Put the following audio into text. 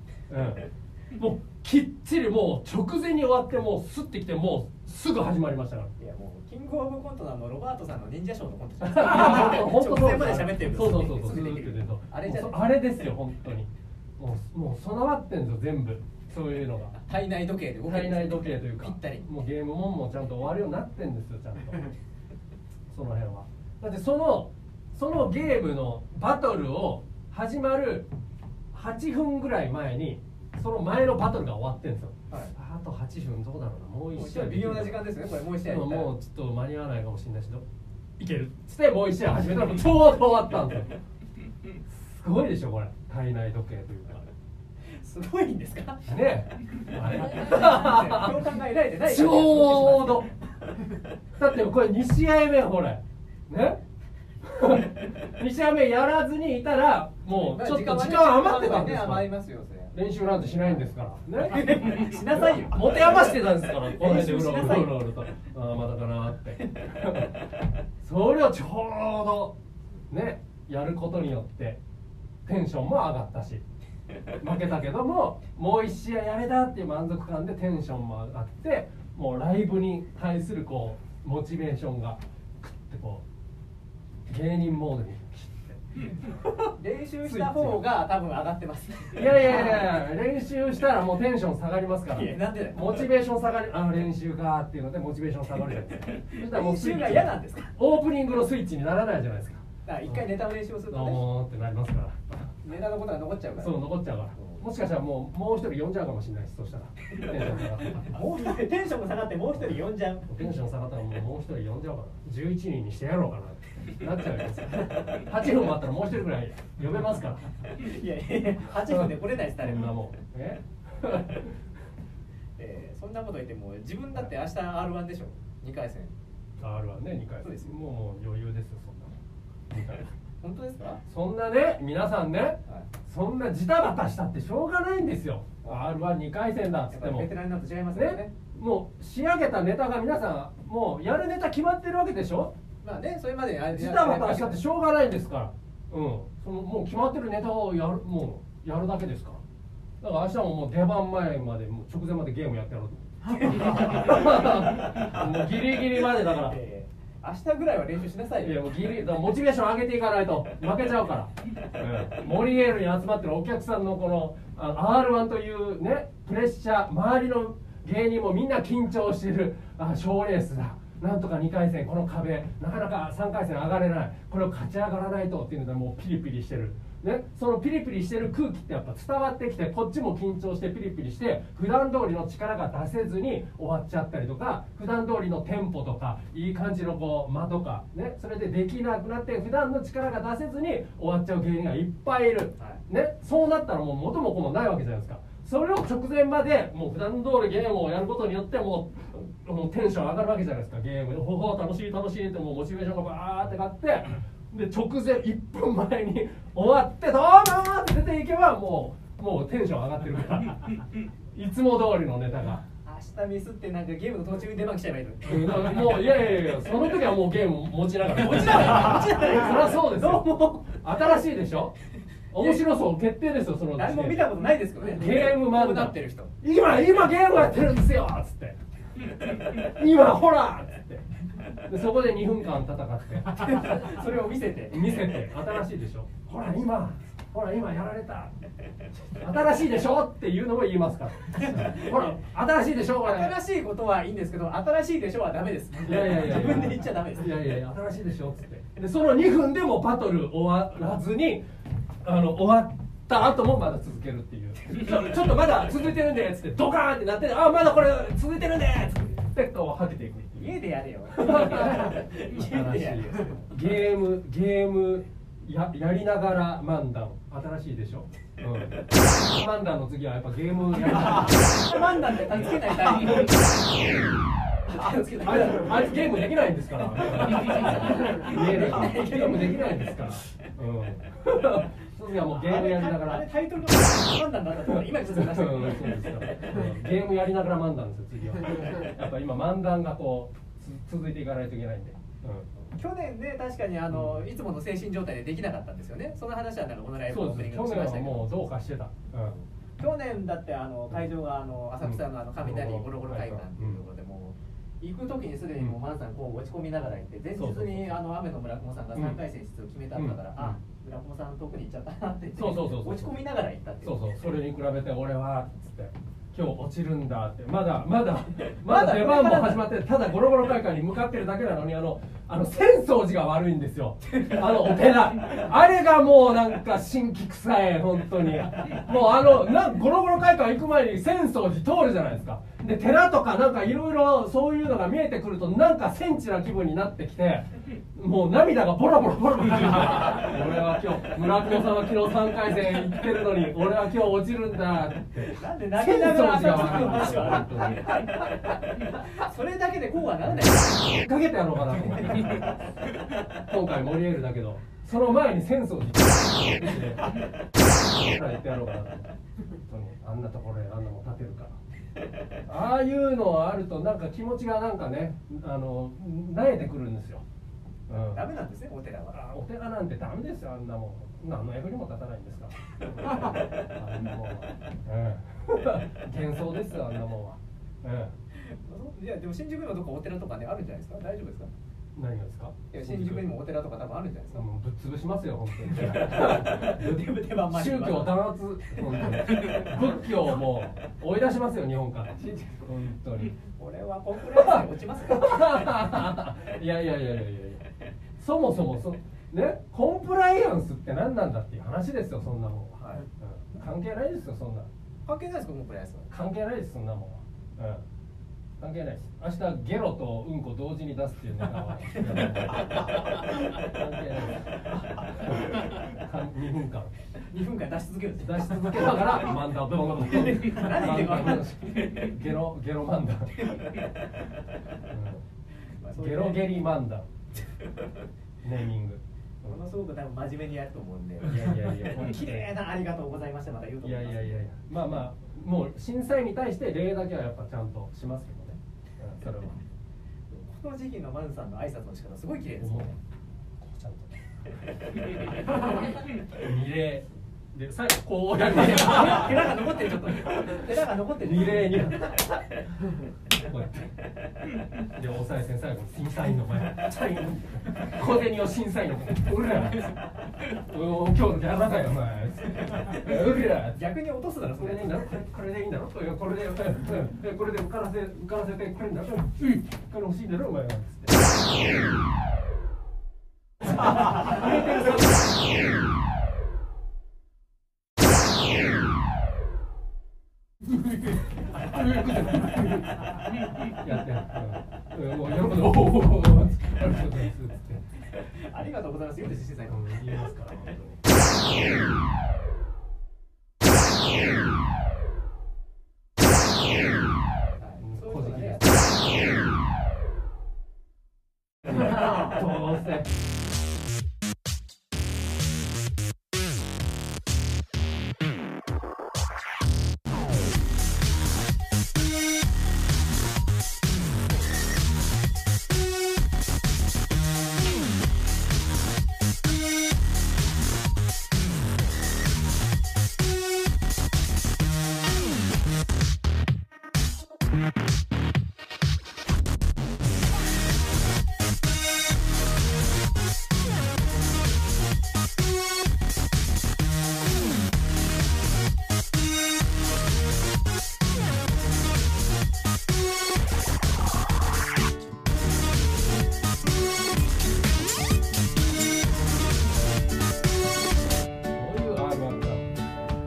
うん、もうきっちりもう直前に終わってもうすってきてもうすぐ始まりましたからいやもうキングオブコントのあのロバートさんの忍者ショーのコントじゃないですか本当直前まで喋ってるそうそうそうそうすぐできるあれじゃもうないそあれですよ本当にもうもう備わってんですよ全部そういうのが体内時計で動ける体内時計というかぴったりもうゲームもんもちゃんと終わるようになってんですよちゃんとその辺はだってそのそのゲームのバトルを始まる8分ぐらい前にその前のバトルが終わってんですよ、はいあと8分どうだろうなもうもう一一試合応微妙な時間ですねこれもう一試合やったらもうちょっと間に合わないかもしれないしどいけるっつってもう一試合始めたらもうちょうど終わったんですよすごいでしょこれ体内時計というかすごいんですかねえあ 共れ感が得られてな いちょうどだってこれ2試合目ほれ ね2試合目やらずにいたらもうちょっと時間余ってたんですねか余りらますよそれ練習なんてしないんですからねしなさいよ持て余してたんですから、この辺でう練習ろしうなろうさいよろうろと、ああ、まだかなーって。それをちょうど、ね、やることによって、テンションも上がったし、負けたけどももう1試合やれたっていう満足感でテンションも上がってもうライブに対するこうモチベーションがクッてこう芸人モードに練習した方が多分上がってますいやいやい やいや練習したらもうテンション下がりますからいやなんでだよモチベーション下がりあ練習かーっていうのでモチベーション下がるじゃない ですかそしたらもうスイッチ練習が嫌なんですかオープニングのスイッチにならないじゃないですかだから一回ネタの練習をすどるうとねもーってなりますからネタのことが残っちゃうからそう残っちゃうからもしかしたらもうもう一人呼んじゃうかもしれないですそしたらテンション下がったらもう一人テンションも下がってもう一人呼んじゃうテンション下がったらもうもう一人呼んじゃおうかな11人にしてやろうかなってなっちゃうやつ8分もあったらもう一人ぐらい呼べますからいやいや8分で来れないです誰そんなも、もんええーそんなこと言っても自分だって明日 r 1でしょ2回戦 R はね2回そうですよもうもう余裕ですよそんなもん二回本当ですか、はい、そんなね皆さんねそんなジタバタしたってしょうがないんですよ R は2回戦だっつやっってぱもベテランになると違いますよねねもう仕上げたネタが皆さんもうやるネタ決まってるわけでしょまあねそれまであれジタバタしたってしょうがないんですから、うん、そのもう決まってるネタをやるもうやるだけですからだから明日ももう出番前までもう直前までゲームやってや ろうと思ってもうギリギリまでだからいえー明日ぐらいは練習しなさいやもようギリだからモチベーション上げていかないと負けちゃうから、うん、モリエールに集まってるお客さんのこのあ R1 というねプレッシャー周りの芸人もみんな緊張してるあ賞レースだなんとか2回戦この壁なかなか3回戦上がれないこれを勝ち上がらないとっていうのでもうピリピリしてる、ね、そのピリピリしてる空気ってやっぱ伝わってきてこっちも緊張してピリピリして普段通りの力が出せずに終わっちゃったりとか普段通りのテンポとかいい感じのこう間とか、ね、それでできなくなって普段の力が出せずに終わっちゃう芸人がいっぱいいる、はね、そうなったらもう元も子もないわけじゃないですかそれを直前までもう普段通りゲームをやることによってもうもうテンション上がるわけじゃないですかゲームで「ほほ楽しい楽しい」ってもうモチベーションがバーって上がってで直前1分前に終わって「どうも!」って出ていけばもうもうテンション上がってるからいつも通りのネタが。明日ミスってなんかゲームの途中に出番来ちゃえばいいのうにんだからもういやいやいやその時はもうゲーム持ちながら持ちながら持ちながらそりゃそうですよどうも新しいでしょ面白そう決定ですよその誰も見たことないですけどねゲーム漫画こうなってる人 今今ゲームやってるんですよつって今ほらつってでそこで2分間戦ってそれを見せて見せて新しいでしょほら今ほら今やられた新しいでしょっていうのも言いますからほら新しいでしょこれ新しいことはいいんですけど新しいでしょはダメですいやいやいやいや自分で言っちゃダメですいやいやいや新しいでしょっつってでその2分でもバトル終わらずにあの終わった後もまだ続ける っていうちょちょっとまだ続いてるんでっつってドカーンってなってあまだこれ続いてるんでっつってでこうはけていくっていう家でやれよ家新しでいやれよゲームゲームややりながら漫談新しいでしょ、うん、漫談の次はやっぱゲームやりながらマンダって助けないタイミングあいつあいつゲームできないんですから。家でゲームできないんですから。うん。その時はもうゲームやりながあれら。タイトルのマンダになったと思って今ちょっと出してうんそうですからうんゲームやりながら漫談ですよ次は。やっぱ今漫談がこうつ続いていかないといけないんで。う去年ね確かにあのいつもの精神状態でできなかったんですよねその話はなんかこのライん。ブそのオうープニでンす。グで去年はもしましたけどもうどうかしてた。うん。去年だってあの会場があの浅草のあの雷うんゴロゴロ会館っていうところでもう行く時にすでにもうマンさんこう落ち込みながら行って前そうそう日にあの雨の村雲さんが3回戦出場決めたんだから、うんあ村雲さん遠くに行っちゃったなって言ってそうそうそうそう落ち込みながら行ったっていそうそう。それに比べて俺はつって。今日落ちるんだってまだまだままだだ出番も始まってただゴロゴロ会館に向かってるだけなのにあのあの浅草寺が悪いんですよあのお寺あれがもうなんか神気臭い本当にもうあのなんゴロゴロ会館行く前に浅草寺通るじゃないですかで寺とかなんかいろいろそういうのが見えてくるとなんかセンチな気分になってきてもう涙がボロボロボロボロ俺は今日村上さんは昨日3回戦行ってるの に俺は今日落ちるんだってなんで泣きながら浅草の話は本当にそれだけでこうはならない引っ掛けてやろうかなと思って今回盛り得るだけどその前に浅草寺行ってやろうかなと思って本当にあんなところへあんなもん立てるからああいうのあるとなんか気持ちがなんかねあの慣れてくるんですよ、うん、ダメなんですねお寺はあお寺なんてダメですよあんなもん何の役にも立たないんですからあんなもんは、うん、幻想ですよあんなもんは、ういやでも新宿のどっかお寺とかねあるんじゃないですか大丈夫ですかん、何がですかいや新宿にもお寺とか多分あるんじゃないですかもうぶっ潰しますよ本当に デブデバマリ宗教弾圧本当 に仏教をもう追い出しますよ日本から本当にこれはコンプライアンスに落ちますか いやいやいやいやいやいやそもそもそねコンプライアンスって何なんだっていう話ですよそんなもんは、はいうん関係ないですよそんな関係ないですかコンプライアンスは関係ないですそんなもんは、うん、関係ないです明日ゲロとうんこ同時に出すっていうネタは関係ないですか2分間2分間出し続けるんです出し続けなが ら漫談どうなの何言ってるか分かんないゲロゲロ 漫談、まあうそんういゲうねロゲリ漫 談ネーミングものすごく多分真面目にやると思うんでいやいやいやもう綺麗なありがとうございましたまた言うとい思やいいまやすいやいやまあまあもう震災に対して礼だけはやっぱちゃんとしますけどね、うん、それはこの時期のマズさんの挨拶の仕方すごい綺麗です思う ねこうちゃんと二礼で最後こうやって寺が残ってるちょっと寺が残ってる二礼にこうやってで大沢先最後に審査員の前チャイン小銭を審査員の前俺らお今日のギャラだからお前俺ら逆に落とすならそこれれでいいんだろこれでいいんだろこれでこれでこれで浮からせ浮からせてくれんだろうんこれ欲しいんだろお前はやってやってうんうんもう喜んでおおおおおおありがとうございますつってありがとうございます言うて実際うん言いますから本当にそういうことがねどうせどういうあるあるだ